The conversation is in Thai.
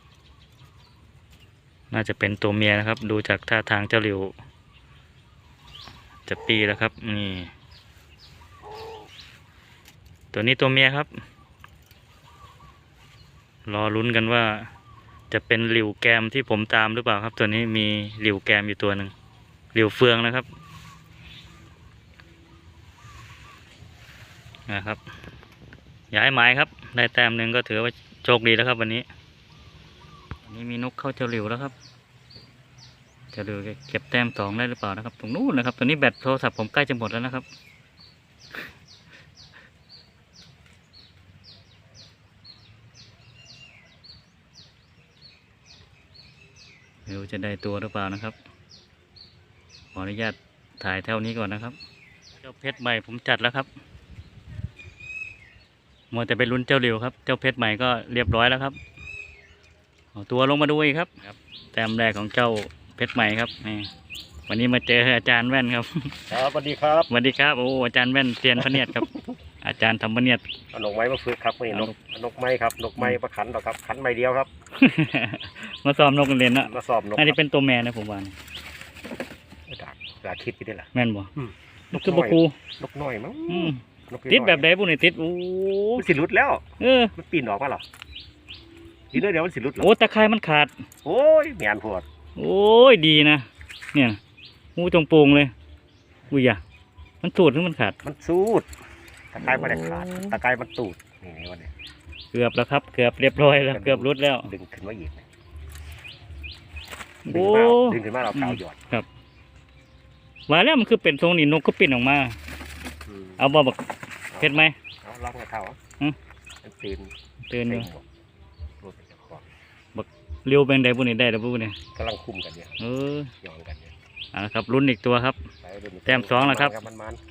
น่าจะเป็นตัวเมียนะครับ ดูจากท่าทางเจ้าหลิว จะปีแล้วครับ นี่ ตัวนี้ตัวเมียครับ รอลุ้นกันว่า จะเป็นหลิวแกมที่ผมตามหรือเปล่าครับ ตัวนี้มีหลิวแกมอยู่ตัวหนึ่งหลิวเฟืองนะครับนะครับย้ายหมายครับ ได้แต้มหนึ่งก็ถือว่าโชคดีแล้วครับวันนี้ นนี้มีนกเข้าเจ้าหลิวแล้วครับเจ้าหลิวเก็บแต้มสองได้หรือเปล่านะครับตรงนู้นนะครับตัวนี้แบตโทรศัพท์ผมใกล้จะหมดแล้วนะครับไม่รู้จะได้ตัวหรือเปล่านะครับ ขออนุญาตถ่ายเท่านี้ก่อนนะครับ เจ้าเพชรใหม่ผมจัดแล้วครับมัวแต่ไปลุ้นเจ้าเหลียวครับ เจ้าเพชรใหม่ก็เรียบร้อยแล้วครับ ตัวลงมาดูอีกครับครับ แต้มแรกของเจ้าเพชรใหม่ครับนี่วันนี้มาเจออาจารย์แว่นครับครับสวัสดีครับสวัสดีครับโอ้อาจารย์แว่นเซียนพระเนียดครับ อาจารย์ทำพระเนียด เอานกไม้มาฝึกครับนี่เอานนกกนกไม้ครับนกไม้ประขันหรอกครับขันไม้เดียวครับ มาซ้อมนกเรียนนะมาสอบนกอันนี้ครับเป็นตัวแม่นะผมว่านะดากดากคิดไปได้ล่ะแม่นบ่อืมนกคือบคูนกน้อยมั้งอืมนกน้อยติดแบบไหนพวกนี้ติดโอ้มันสิหลุดแล้ว เออมันปีนออกมาหรอ ทีนี้เดี๋ยวมันสิหลุดหรอโอ้ตะไคร้มันขาด โอ้ยแมนพวดโอ้ยดีนะเนี่ยงูจงโปงเลยอุ้ยอะมันสูดหรือมันขาด มันสูดตะไคร้ไม่ได้ขาดโอ้ตะไคร้มันตูดนี่วันนี้เกือบแล้วครับ เกือบเรียบร้อยแล้วเกือบรุดแล้วดึงขึ้นมาอีกนะโอ้ดึงขึ้นมาเอาดึงขึ้นมาเรากาวหยอดว่าแล้วมันคือเป็นทรงนี้นกก็ปิ่นออกมามเอาบ่บักเห็ดไหมเอาลองกับเขาอืมมันตีนเตือนอยู่ เต็มหมดรูดเป็นเจ้าของ เลี้ยวเป็นไดพวกนี้ได้แล้วพวกนี้กำลังคุมกันเนี่ยเออย้อนกันเนี่ยเอาละครับรุ่นอีกตัวครับ ไปเรื่ยๆแต้มสองแล้วครับ มันมัน